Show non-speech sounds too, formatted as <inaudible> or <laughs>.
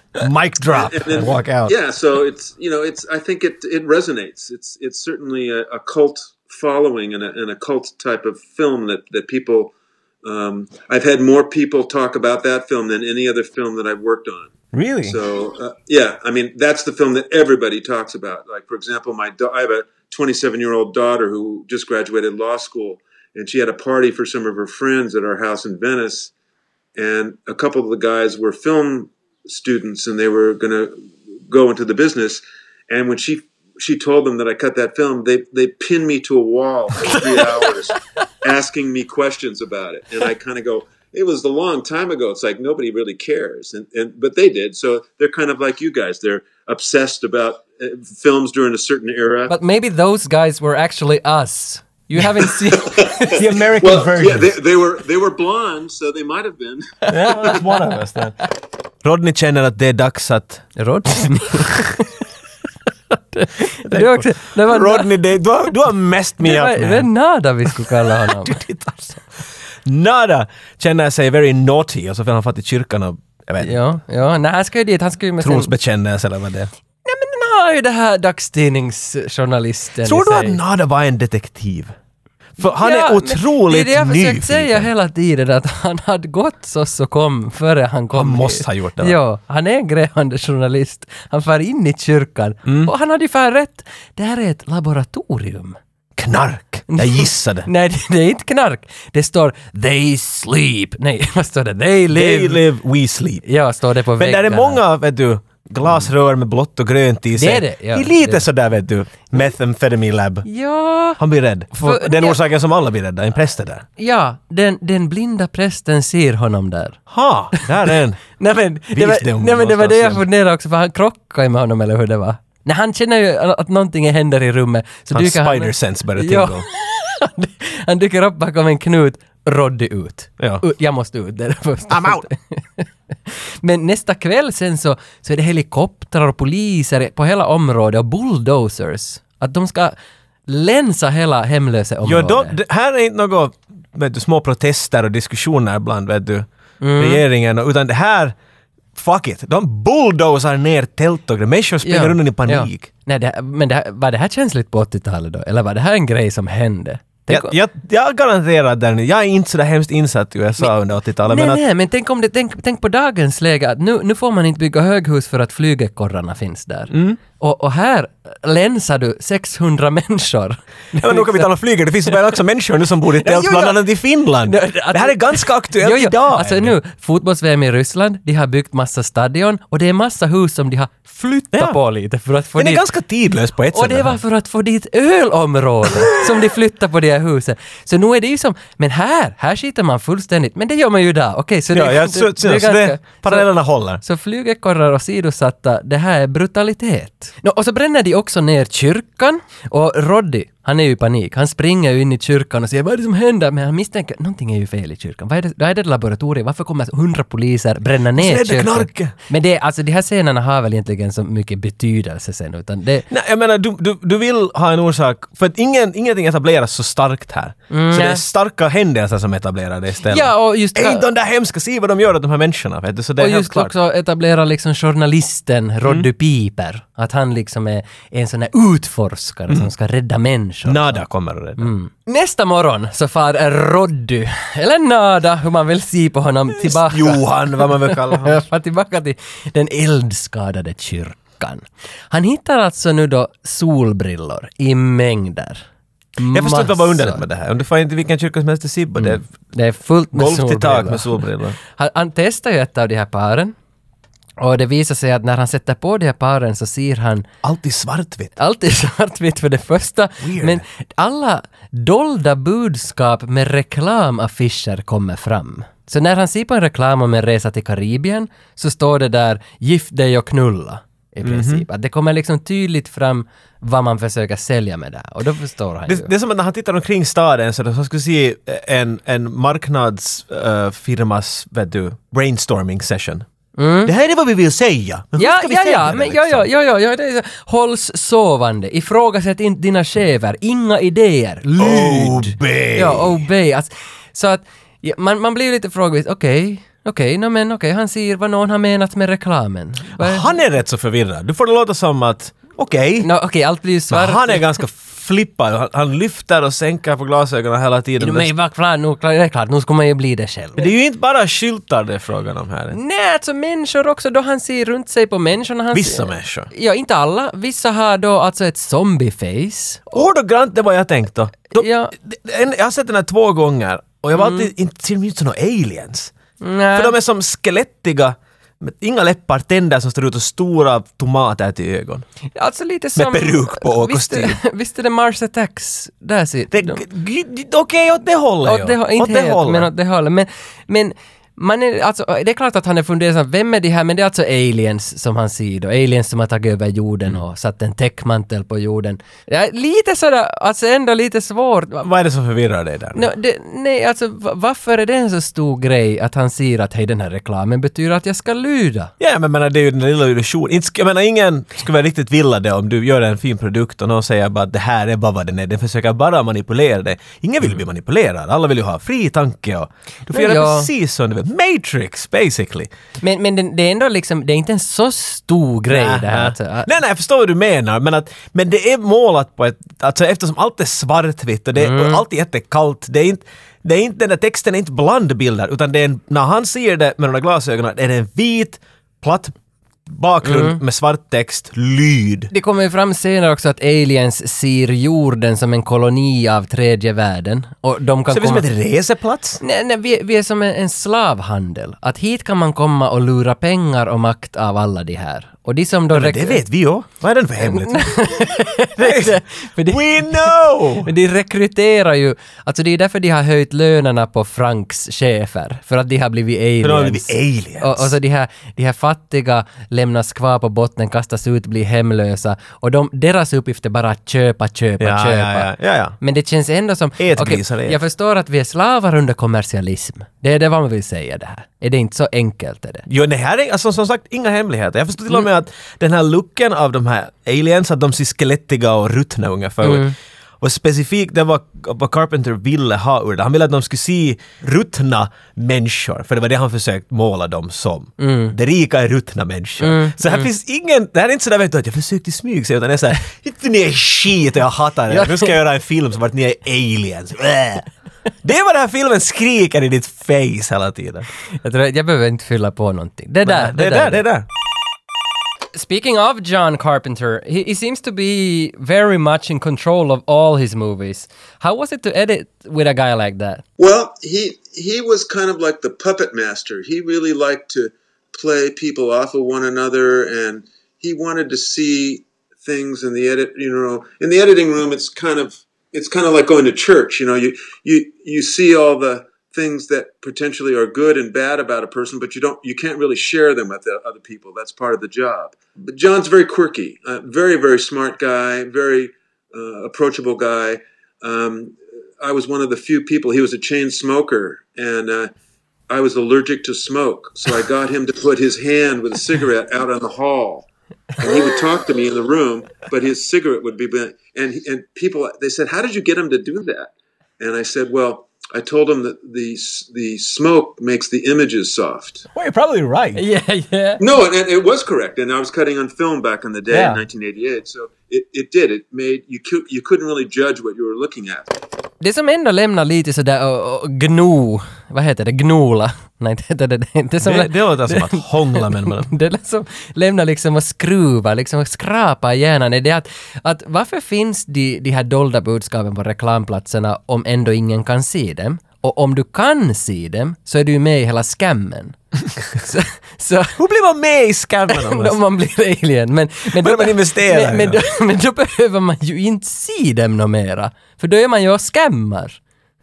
Mic drop and walk out. Yeah, so it's you know it's I think it it resonates. It's it's certainly a, a cult following and a, and a cult type of film that that people. Um, I've had more people talk about that film than any other film that I've worked on. Really? So uh, yeah, I mean that's the film that everybody talks about. Like for example, my da- I have a 27 year old daughter who just graduated law school, and she had a party for some of her friends at our house in Venice, and a couple of the guys were film students, and they were going to go into the business. And when she she told them that I cut that film, they they pinned me to a wall for three hours, asking me questions about it, and I kind of go. It was a long time ago. It's like nobody really cares, and, and but they did. So they're kind of like you guys. They're obsessed about uh, films during a certain era. But maybe those guys were actually us. You haven't <laughs> seen... the American well, version. yeah, they, they were they were blonde, so they might have been. <laughs> Rodney känner att det är dags att... Rodney. <laughs> det, det, var också, det var, Rodney, det, du, har, du har mest det med var, allt det med var henne. Nada vi skulle <laughs> kalla honom. Titta alltså. Nada känner sig very naughty och så vill han fatta i kyrkan och... Jag vet inte. ja, ja, nej han ska ju dit, han ska ju med sin... Trosbekännelse eller vad det är. Nej men den har ju det här dagstidningsjournalisten Tror i du sig. att Nada var en detektiv? För han Ja, är men otroligt Det är det jag nyfiken. försökt säga hela tiden, att han hade gått så så kom före han kom Han måste hit. ha gjort det, va? Ja, han är en grävande journalist. Han far in i kyrkan. Mm. Och han hade ju fan rätt. Det här är ett laboratorium. Knark! Jag <laughs> gissade. Nej, det- det är inte knark. Det står “They sleep”. Nej, <laughs> vad står det? “They live”. They live, we sleep. Ja, står det på Men där väggarna. är många, vet du, glasrör med blått och grönt i sig. är det, ja, I lite det. sådär, vet du, methamphetamine lab. Ja, Han blir rädd. För För- den ja. orsaken som alla blir rädda, en präst är där. ja den, den blinda prästen ser honom där. Ha, där är <laughs> en. Nej men, det var, dem nej, men det, var det jag någonstans funderade också, för han krockade med honom, eller hur det var? Nej, han känner ju att någonting händer i rummet. Så Hans dyker spider sense börjar Ja. tillgå. <laughs> han dyker upp bakom en knut, Roddy ut. Ja. U- Jag måste ut, det är det första. I'm out. <laughs> Men nästa kväll sen så, så är det helikoptrar och poliser på hela området och bulldozers. Att de ska länsa hela hemlösa Ja, området. då, det här är inte något, vet du, små protester och diskussioner bland, vet du, Mm. regeringen, och- utan det här, fuck it, de bulldozar ner tält och grejer. Människor springer Ja, runt i ja. panik. Nej, det, här- men det, här- var det här känsligt på 80-talet då? Eller var det här en grej som hände? Tänk om- Jag, jag, jag garanterar Danny, jag är inte så där hemskt insatt i USA under 80-talet, Nej, men att nej, men tänk, om Mm. det, tänk, tänk på dagens läge att nu, nu får man inte bygga höghus för att flygekorrarna finns där. Och, och här länsar du 600 <laughs> människor. Ja, men nu kan vi tala flyger, det finns väl också människor nu som bor i tält, jo, bland jo. annat i Finland. Nej, alltså- det här är ganska aktuellt idag. Alltså nu, fotbolls-VM i Ryssland, de har byggt massa stadion och det är massa hus som de har flyttat Ja. på lite för att få Den är dit... ganska tidlös på ett sätt. Och det den var här. för att få dit ölområde som de flyttar på de här husen. Så nu är det ju som, men här, här skiter man fullständigt, men det gör man ju idag. Okej, så det, Ja, ja, det- så, så, det är så det, ganska- parallellerna håller. Så flygekorrar och sidosatta, det här är brutalitet. Nå, och så bränner de också ner kyrkan och Roddy, han är ju i panik. Han springer ju in i kyrkan och säger vad är det som händer? Men han misstänker någonting är ju fel i kyrkan. Vad är det, vad är det laboratorium? Varför kommer hundra poliser bränna ner Så är det kyrkan? knarket. Men det, är- alltså, de här scenerna har väl egentligen så mycket betydelse sen utan det... Nej, jag menar, du, du, du vill ha en orsak, för att ingen, ingenting etableras så starkt här. så det är Mm. nej. starka händelser som etablerar det istället. Ja, och just- Är inte de där hemska, se vad de gör åt de här människorna, vet du? Så det är Och helt just klart. Mm. också etablera liksom journalisten Roddy Piper. Att han liksom är en sån här utforskare Mm. som ska rädda människor. Nada kommer att rädda. Mm. Nästa morgon så far Roddy, eller Nada, hur man vill se på honom, tillbaka. <laughs> Johan, vad man vill kalla honom. far tillbaka till den eldskadade kyrkan. Han hittar alltså nu då solbrillor i mängder. Jag förstår inte vad var Massor. underligt med det här. Om du får inte vilken kyrka som helst i Sibbo, det är Det är fullt med golv till tak solbrillor. med solbrillor. Han, han testar ju ett av de här paren. Och det visar sig att när han sätter på de här paren så ser han Allt i svartvitt. Allt är <laughs> svartvitt för det första, Weird. men alla dolda budskap med reklamaffischer kommer fram. Så när han ser på en reklam om en resa till Karibien så står det där “gift dig och knulla” i princip. Mhm. Att det kommer liksom tydligt fram vad man försöker sälja med det här. Och då förstår han ju. Det, det är som att när han tittar omkring staden så han skulle se en, en marknadsfirmas, vet du, brainstorming session. Det här är vad vi vill säga. Men hur Ja, ska vi ja, säga ja, det, men ja, liksom? ja, ja, ja, ja, det är så. Hålls sovande, ifrågasätt inte dina chefer, inga idéer, lyd. Obey. Ja, obey. Alltså, så att ja, man, man blir ju lite frågvis, okej, okej, nå men okej, han ser vad någon har menat med reklamen. Vad är- Han är rätt så förvirrad. Du får det låta som att, okej, Nå, okej, allt blir ju men svart. han är ganska flippad. Han, han lyfter och sänker på glasögonen hela tiden. Men Men vad klart, nu, det är klart, nu ska man ju bli det själv. det är ju inte bara skyltar det är frågan om här. Nej, alltså människor också, då han ser runt sig på människorna. Han Vissa ser, människor. Ja, inte alla. Vissa har då alltså ett zombie-face. Ordagrant det var jag tänkt då. De, Ja. Mm. de- en- Jag har sett den här två gånger och jag var alltid, inte, ser de ut som några aliens? Nej. För de är som skelettiga, med inga läppar, tänder som står ut och stora tomater till ögon. Alltså lite som... peruk på och Visst är- kostym. <laughs> Visst är det Mars Attacks? Där ser Det- de- g- g- Okej, åt det hållet Åt det, hå- inte helt, men åt det hållet. Men, men man är, alltså, det är klart att han är fundersam, vem är de här? Men det är alltså aliens som han ser då. Aliens som har tagit över Mm. jorden och satt en täckmantel på jorden. Ja, lite sådär, alltså ändå lite svårt. Va- Vad är det som förvirrar dig där? Nå, det, nej, alltså va- varför är det en så stor grej att han ser att hej den här reklamen betyder att jag ska lyda? Ja, men menar, det är ju den lilla illusionen. Inte sk- Jag menar, ingen skulle vara riktigt vilja det om du gör en fin produkt och någon säger bara att det här är bara vad den är. Den försöker bara manipulera dig. Ingen vill bli manipulerad. Alla vill ju ha fri tanke och du får Mm. Nej, göra ja. precis som du vill. Matrix, basically. Men, men det, det är ändå liksom, det är inte en så stor grej det här. Alltså, Nej, nej, jag förstår vad du menar. Men, att, men det är målat på ett... Alltså eftersom allt är svartvitt och, det, Mm. och allt är jättekallt. Det är inte, det är inte, den där texten är inte blandbilder, utan det är en, när han ser det med de där glasögonen är det en vit, platt bakgrund Mm. med svart text, lyd. Det kommer ju fram senare också att aliens ser jorden som en koloni av tredje världen. Och de kan Så det är som komma... ett reseplats? Nej, nej, vi, vi är som en, en slavhandel. Att hit kan man komma och lura pengar och makt av alla de här. Och de som då... Men det vet vi ju. Vad är den för <laughs> hemligt? för det- We know! Men de rekryterar ju, alltså det är därför de har höjt lönerna på Franks chefer, för att de har blivit aliens. För de har blivit aliens. Och, och så de här, de här fattiga lämnas kvar på botten, kastas ut, blir hemlösa. Och de, deras uppgift är bara att köpa, köpa, Ja, köpa. ja, ja, ja, ja. Men det känns ändå som... Ät okej, grisar, ät. jag förstår att vi är slavar under kommersialism. Det är det vad man vill säga det här. Är det inte så enkelt? Är det? Jo, det här är alltså, som sagt inga hemligheter. Jag förstår till och med Mm. att den här looken av de här aliens, att de ser skelettiga och ruttna ungefär Mm. ut. Och specifikt det var vad Carpenter ville ha ur det. Han ville att de skulle se ruttna människor, för det var det han försökte måla dem som. Mm. De rika är ruttna människor. Så här finns ingen, det här är inte sådär vet du, att jag försökte smyga sig, utan det är såhär, inte ni är skit och jag hatar er. Nu ska jag göra en film som att ni är aliens. Äh. Det är vad den här filmen skriker i ditt face hela tiden. Jag, tror, jag behöver inte fylla på någonting. Det är där. Det är där, det är där. Speaking of John Carpenter, he, he seems to be very much in control of all his movies. How was it to edit with a guy like that? Well, he he was kind of like the puppet master. He really liked to play people off of one another, and he wanted to see things in the edit. You know, in the editing room, it's kind of it's kind of like going to church. You know, you you you see all the things that potentially are good and bad about a person, but you don't you can't really share them with the other people. That's part of the job. But John's very quirky, uh, very very smart guy, very uh, approachable guy. Um, I was one of the few people. He was a chain smoker, and uh, I was allergic to smoke, so I got him to put his hand with a cigarette out on the hall. and he would talk to me in the room, but his cigarette would be bent. And and people they said, "How did you get him to do that?" And I said, "Well, I told him that the the smoke makes the images soft." Well, you're probably right. <laughs> Yeah, yeah. No, and, and it was correct. And I was cutting on film back in the day, Yeah. in 1988, so it, it did. It made you cou- you couldn't really judge what you were looking at. Det som ändå lämnar lite sådär och, och gno... uh, Vad heter det? Gnola? <laughs> Nej, det heter det inte. Som Det, det låter som att hångla med en <laughs> Det liksom lämnar liksom och skruvar, liksom och skrapar i hjärnan. Är det att, att varför finns de, de här dolda budskapen på reklamplatserna om ändå ingen kan se dem? Och om du kan se dem så är du ju med i hela scammen. <laughs> så, så Hur blir man med i <laughs> skammen <laughs> om om man blir alien. Men, <laughs> men, Börjar alltså- man investera men, men, i då, men då <laughs> behöver man ju inte se dem nå mera. För då är man ju och scammar.